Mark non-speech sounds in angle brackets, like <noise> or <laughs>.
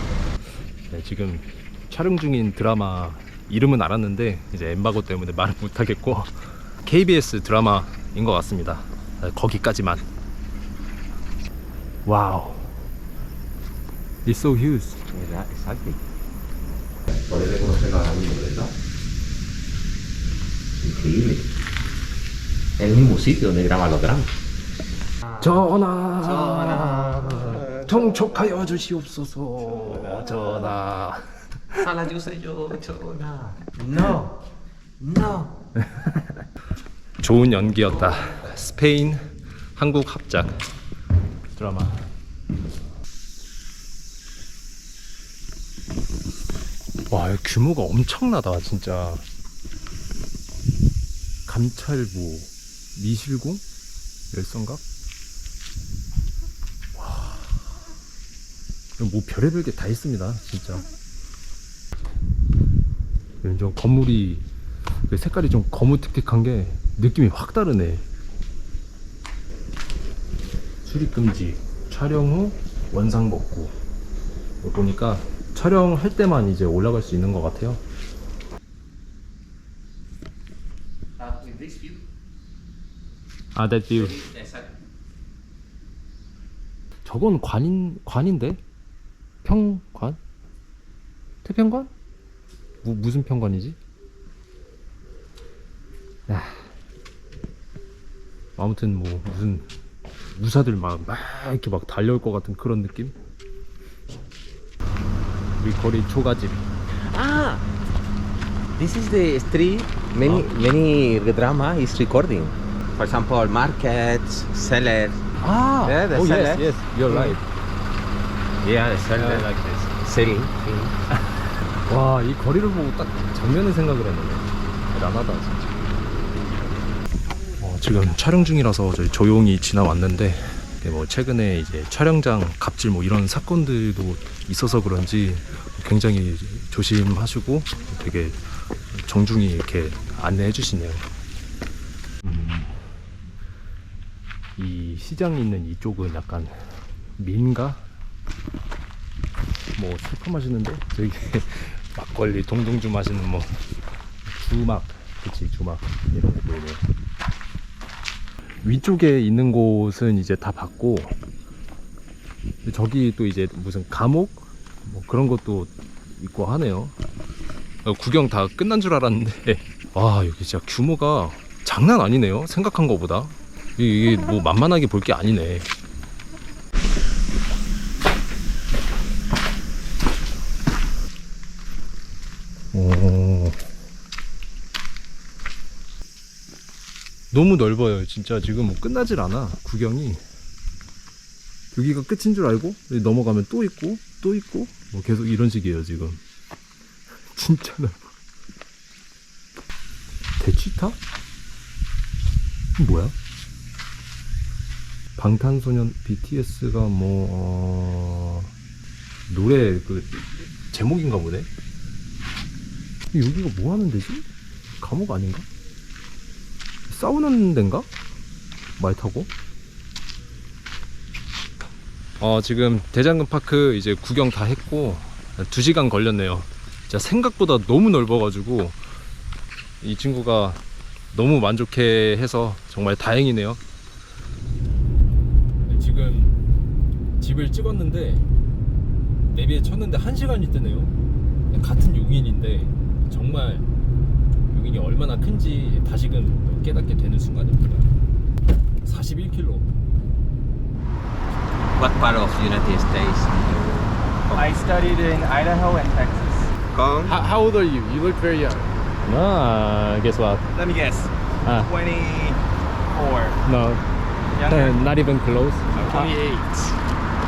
네, 지금 촬영 중인 드라마 이름은 알았는데 이제 엠바고 때문에 말을 못 하겠고 KBS 드라마인 것 같습니다. 네, 거기까지만. 와우. It's so huge. Exactly. ¿Puedes reconocer la bicicleta? Increíble. Es el mismo sitio donde graban los dramas. 전하, 전하. 정촉하여 주시옵소서 전하 살아주세요, 전하. No, no. 좋은 연기였다. 스페인 한국 합작 드라마. 와 규모가 엄청나다 진짜. 감찰부 미실공? 열성각? 와 뭐 별의별 게 다 있습니다 진짜. 좀 건물이 그 색깔이 좀 거무특특한 게 느낌이 확 다르네 출입 금지 촬영 후 원상 복구 보니까 촬영할 때만 이제 올라갈 수 있는 것 같아요. view. 아, that view. 저건 관인 관인데 평관 태평관 무, 무슨 평관이지? 야. 아무튼 뭐 무슨 무사들 막, 막 이렇게 막 달려올 것 같은 그런 느낌? 우리 거리 초가집 Ah, this is the street many many drama is recording. For example, markets, sellers. 아! Yeah, the oh, yes, seller. yes, you're right Yeah, the seller. like this Selling. 와, 이 거리를 보고 딱 정면을 생각을 했는데 대단하다 진짜. 어, 지금 촬영 중이라서 저희 조용히 지나왔는데 뭐 최근에 이제 촬영장 갑질 뭐 이런 사건들도 있어서 그런지 굉장히 조심하시고 되게 정중히 이렇게 안내해 주시네요. 음, 이 시장이 있는 이쪽은 약간 민가? 뭐 술퍼 마시는데? 저기 <laughs> 막걸리 동동주 마시는 뭐 주막 그치 주막 이런 거 보이네요 위쪽에 있는 곳은 이제 다 봤고 저기 또 이제 무슨 감옥? 뭐 그런 것도 있고 하네요. 어, 구경 다 끝난 줄 알았는데. 와 <laughs> 여기 진짜 규모가 장난 아니네요. 생각한 것보다. 이게 뭐 만만하게 볼 게 아니네 오. 너무 넓어요. 진짜 지금 뭐 끝나질 않아. 구경이. 여기가 끝인 줄 알고 넘어가면 또 있고 또 있고 뭐 계속 이런 식이에요 지금. <laughs> 진짜 넓어. 대치타? 뭐야? 방탄소년 BTS가 뭐 어... 노래 그 제목인가 보네. 여기가 뭐 하는 데지? 감옥 아닌가? 싸우는 데인가? 말 타고? 어, 지금 대장금 파크 이제 구경 다 했고, 2시간 걸렸네요. 진짜 생각보다 너무 넓어가지고, 이 친구가 너무 만족해 해서 정말 다행이네요. 지금 집을 찍었는데, 내비에 쳤는데 1시간이 뜨네요. 같은 용인인데, 정말 용인이 얼마나 큰지 다시금 깨닫게 되는 순간입니다. 41km. What part of United States? I studied in Idaho and Texas. Come. How, how old are you? You look very young. Ah, guess what? Let me guess. Ah, 24. no, Younger? not even close. 28.